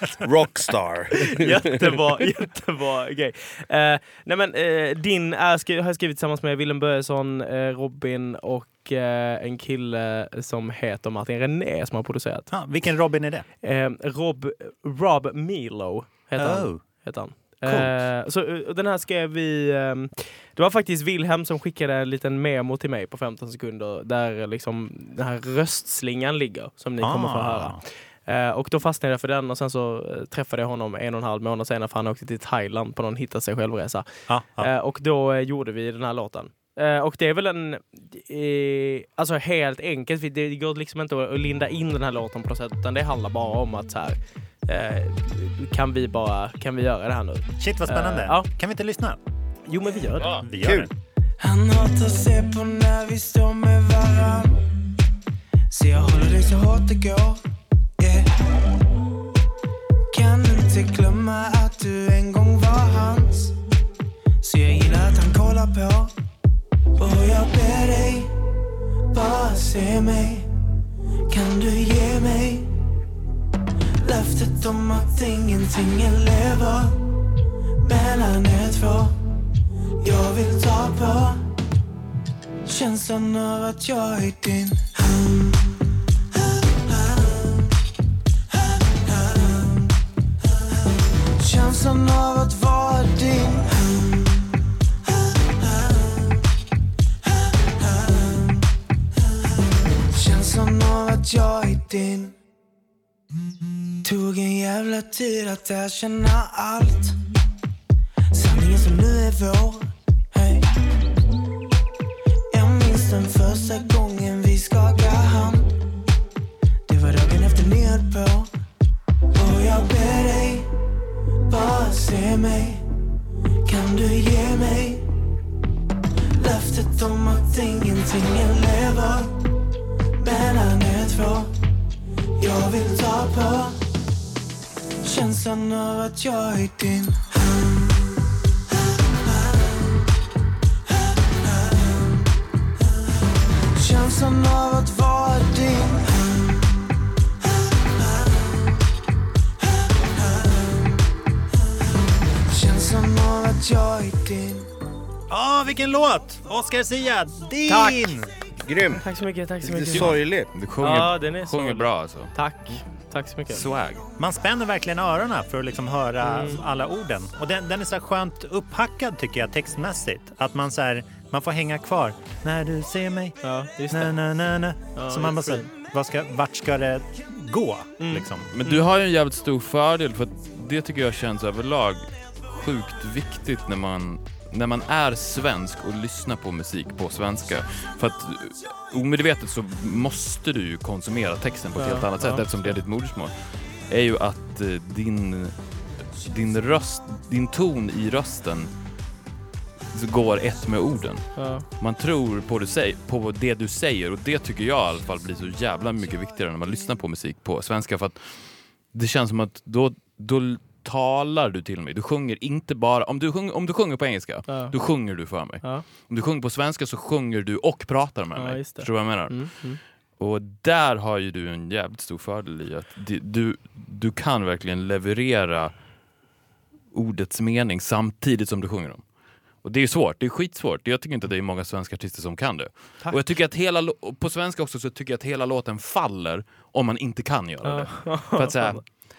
Rockstar. jättebra, jättebra grej. Eh, nej men, eh, din är skri- har jag skrivit tillsammans med Willem Börjesson, eh, Robin och eh, en kille som heter Martin René som har producerat. Ja, vilken Robin är det? Eh, Rob, Rob Milo heter han. Oh. Heter han. Coolt. Eh, så eh, den här skrev vi... ehm, det var faktiskt Wilhelm som skickade en liten memo till mig på 15 sekunder där eh, liksom den här röstslingan ligger som ni kommer få höra. Eh, och då fastnade jag för den och sen så eh, träffade jag honom en och en halv månad senare för han åkte till Thailand på någon hitta sig själv-resa. Ja, ja. Eh, och då eh, gjorde vi den här låten. Eh, och det är väl en... Eh, alltså helt enkelt, för det går liksom inte att att linda in den här låten på något sätt utan det handlar bara om att så här, eh, kan vi bara, kan vi göra det här nu? Shit, vad spännande. Eh, ja. Kan vi inte lyssna? Jo men vi gör det. Vi gör Kul. det. Han hatar se på när vi står med varann Så jag håller dig så hårt det går yeah. Kan inte glömma att du en gång var hans Så jag gillar att han kollar på Och jag ber dig, bara se mig Kan du ge mig löftet om att ingenting är lever mellan er två jag vill ta på känslan av att jag är din hand. Känslan av att vara din Känslan av att jag är din Tog en jävla tid att erkänna allt Sanningen som nu är vår hey. Jag minns den första gången vi skakade hand Det var dagen efter ni höll på Och jag ber dig, bara se mig Kan du ge mig löftet om att ingenting är lever mellan er två Jag vill ta på känslan av att jag är din Känslan av att vara din Känslan av att jag är din Ja, vilken låt! Oscar Zia, din! Grymt. Tack så mycket, tack så Lite mycket. sorgligt. Du sjunger, Ja, den är så- sjunger bra alltså. Tack. Tack så mycket. Swag. Man spänner verkligen öronen för att liksom höra Mm. alla orden. Och den, den är så här skönt upphackad tycker jag textmässigt. Att man, så här, man får hänga kvar. När du ser mig, Ja, just na det. na na na. så man bara just så här, vad ska, vart ska det gå? Mm. Liksom. Men du har ju en jävligt stor fördel för att det tycker jag känns överlag sjukt viktigt när man, när man är svensk och lyssnar på musik på svenska. För att eh, omedvetet så måste du ju konsumera texten på ett Ja, helt annat sätt ja. eftersom det är ditt modersmål. är ju att eh, din, din röst, din ton i rösten går ett med orden. Ja. Man tror på det, säg- på det du säger och det tycker jag i alla fall blir så jävla mycket viktigare när man lyssnar på musik på svenska för att det känns som att då, då talar du till mig. Du sjunger inte bara... Om du, sjung, om du sjunger på engelska, Ja. då sjunger du för mig. Ja. Om du sjunger på svenska så sjunger du och pratar med Ja, mig. just det. Förstår du vad jag menar? Mm, mm. Och där har ju du en jävligt stor fördel i att di- du, du kan verkligen leverera ordets mening samtidigt som du sjunger dem. Och det är ju svårt, det är skitsvårt. Jag tycker inte att det är många svenska artister som kan det. Och jag tycker att hela, lå- och på svenska också så tycker jag att hela låten faller om man inte kan göra det. För att säga,